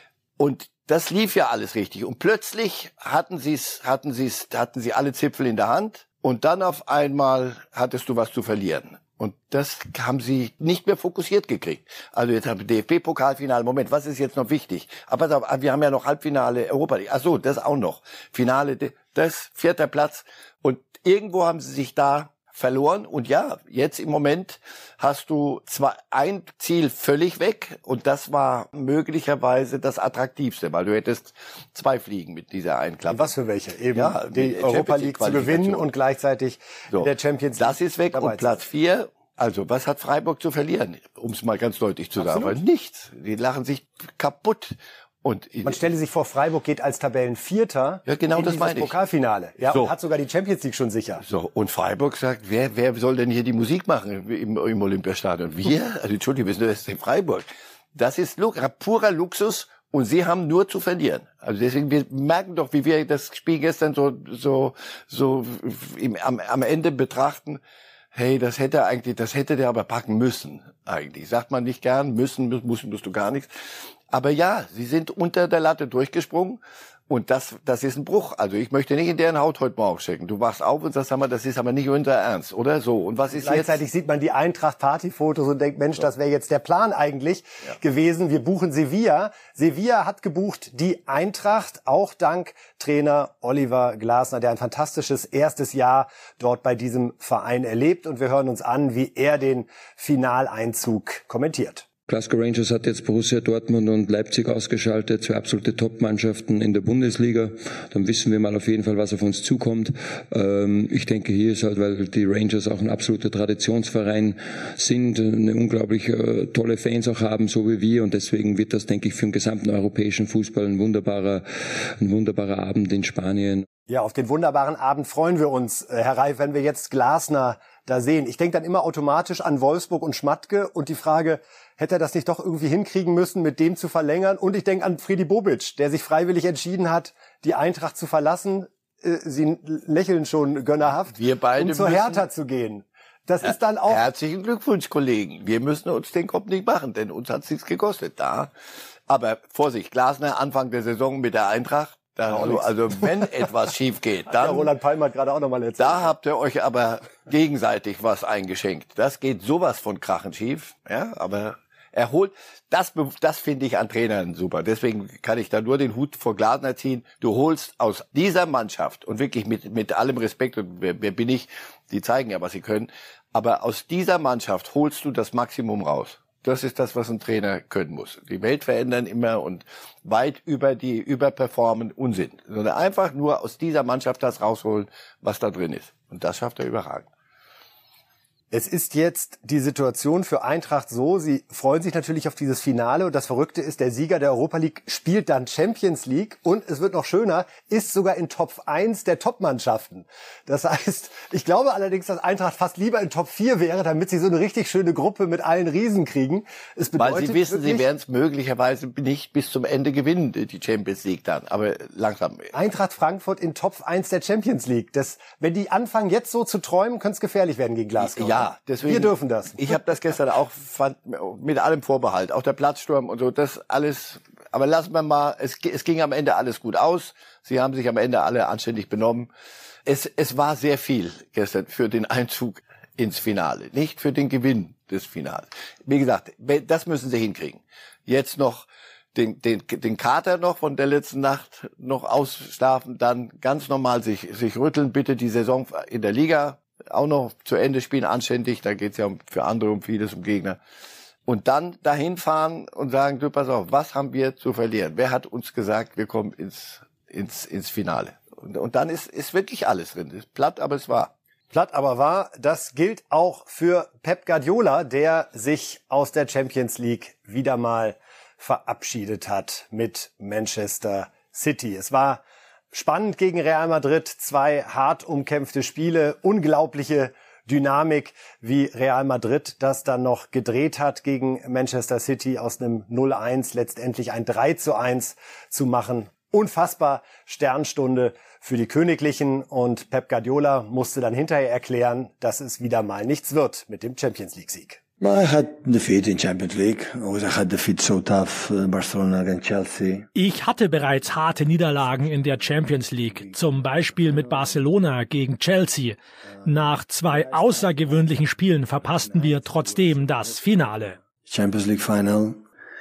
Und das lief ja alles richtig. Und plötzlich hatten sie's, hatten sie's, hatten sie alle Zipfel in der Hand. Und dann auf einmal hattest du was zu verlieren. Und das haben sie nicht mehr fokussiert gekriegt. Also jetzt haben wir DFB-Pokalfinale. Moment, was ist jetzt noch wichtig? Aber wir haben ja noch Halbfinale Europa League. Ach so, das auch noch. Finale, das vierter Platz. Und irgendwo haben sie sich da verloren. Und ja, jetzt im Moment hast du zwar ein Ziel völlig weg und das war möglicherweise das attraktivste, weil du hättest zwei Fliegen mit dieser Einklappe. Was für welche? Eben ja, die Europa League zu gewinnen und gleichzeitig so, der Champions League. Das ist weg und Platz vier. Also, was hat Freiburg zu verlieren? Um es mal ganz deutlich zu Absolut. sagen. Nichts. Die lachen sich kaputt. Und man stelle sich vor, Freiburg geht als Tabellenvierter ja, genau in das meine Pokalfinale. Ja, so. und hat sogar die Champions League schon sicher. So und Freiburg sagt, wer wer soll denn hier die Musik machen im, im Olympiastadion? Wir? Also Entschuldigung, wir sind das in Freiburg. Das ist purer Luxus und sie haben nur zu verlieren. Also deswegen wir merken doch, wie wir das Spiel gestern so so so im, am, am Ende betrachten. Hey, das hätte eigentlich, das hätte der aber packen müssen. Eigentlich sagt man nicht gern, müssen, müssen, musst du gar nichts. Aber ja, sie sind unter der Latte durchgesprungen. Und das, das ist ein Bruch. Also ich möchte nicht in deren Haut heute Morgen stecken. Du wachst auf und sagst, das ist aber nicht unser Ernst, oder so? Und was ist Gleichzeitig jetzt? sieht man die Eintracht-Party-Fotos und denkt, Mensch, das wäre jetzt der Plan eigentlich ja. gewesen. Wir buchen Sevilla. Sevilla hat gebucht die Eintracht, auch dank Trainer Oliver Glasner, der ein fantastisches erstes Jahr dort bei diesem Verein erlebt. Und wir hören uns an, wie er den Finaleinzug kommentiert. Glasgow Rangers hat jetzt Borussia Dortmund und Leipzig ausgeschaltet, zwei absolute Top-Mannschaften in der Bundesliga. Dann wissen wir mal auf jeden Fall, was auf uns zukommt. Ähm, ich denke, hier ist halt, weil die Rangers auch ein absoluter Traditionsverein sind, eine unglaublich äh, tolle Fans auch haben, so wie wir. Und deswegen wird das, denke ich, für den gesamten europäischen Fußball ein wunderbarer, ein wunderbarer Abend in Spanien. Ja, auf den wunderbaren Abend freuen wir uns, äh, Herr Reif, wenn wir jetzt Glasner da sehen. Ich denke dann immer automatisch an Wolfsburg und Schmatke und die Frage, hätte er das nicht doch irgendwie hinkriegen müssen, mit dem zu verlängern? Und ich denke an Friedi Bobic, der sich freiwillig entschieden hat, die Eintracht zu verlassen. Äh, sie lächeln schon gönnerhaft, Wir beide um zur Hertha zu gehen. Das ist dann auch. Herzlichen Glückwunsch, Kollegen. Wir müssen uns den Kopf nicht machen, denn uns hat's nichts gekostet. Da. Aber Vorsicht, Glasner Anfang der Saison mit der Eintracht also, also wenn etwas schief geht, dann. Ja, Roland Palmer hat gerade auch nochmal erzählt. Da habt ihr euch aber gegenseitig was eingeschenkt. Das geht sowas von krachen schief. Ja, aber er holt, das, das finde ich an Trainern super. Deswegen kann ich da nur den Hut vor Glasner ziehen. Du holst aus dieser Mannschaft und wirklich mit, mit allem Respekt, und wer, wer bin ich, die zeigen ja, was sie können, aber aus dieser Mannschaft holst du das Maximum raus. Das ist das, was ein Trainer können muss. Die Welt verändern immer und weit über die überperformen Unsinn. Sondern einfach nur aus dieser Mannschaft das rausholen, was da drin ist. Und das schafft er überragend. Es ist jetzt die Situation für Eintracht so, sie freuen sich natürlich auf dieses Finale und das Verrückte ist, der Sieger der Europa League spielt dann Champions League und es wird noch schöner, ist sogar in Top 1 der Top-Mannschaften. Das heißt, ich glaube allerdings, dass Eintracht fast lieber in Top 4 wäre, damit sie so eine richtig schöne Gruppe mit allen Riesen kriegen. Es bedeutet Weil sie wissen, sie werden es möglicherweise nicht bis zum Ende gewinnen, die Champions League dann, aber langsam. Eintracht Frankfurt in Top 1 der Champions League. Das, wenn die anfangen jetzt so zu träumen, könnte es gefährlich werden gegen Glasgow. Ja, deswegen. Wir dürfen das. Ich habe das gestern auch fand, mit allem Vorbehalt, auch der Platzsturm und so, das alles. Aber lassen wir mal, es, es ging am Ende alles gut aus. Sie haben sich am Ende alle anständig benommen. Es, es war sehr viel gestern für den Einzug ins Finale, nicht für den Gewinn des Finals. Wie gesagt, das müssen sie hinkriegen. Jetzt noch den, den, den Kater noch von der letzten Nacht noch ausschlafen, dann ganz normal sich, sich rütteln, bitte die Saison in der Liga auch noch zu Ende spielen, anständig. Da geht's ja für andere um vieles, um Gegner. Und dann dahin fahren und sagen, du pass auf, was haben wir zu verlieren? Wer hat uns gesagt, wir kommen ins, ins, ins Finale? Und, und dann ist, ist wirklich alles drin. Ist platt, aber es war. Platt aber wahr, das gilt auch für Pep Guardiola, der sich aus der Champions League wieder mal verabschiedet hat mit Manchester City. Es war Spannend gegen Real Madrid, zwei hart umkämpfte Spiele, unglaubliche Dynamik, wie Real Madrid das dann noch gedreht hat gegen Manchester City aus einem 0-1 letztendlich ein 3 1 zu machen. Unfassbar Sternstunde für die Königlichen und Pep Guardiola musste dann hinterher erklären, dass es wieder mal nichts wird mit dem Champions League Sieg. I had defeat in Champions League. I had defeat so tough uh, Barcelona against Chelsea. Ich hatte bereits harte Niederlagen in der Champions League, zum Beispiel mit Barcelona gegen Chelsea. Nach zwei außergewöhnlichen Spielen verpassten wir trotzdem das Finale. Champions League Final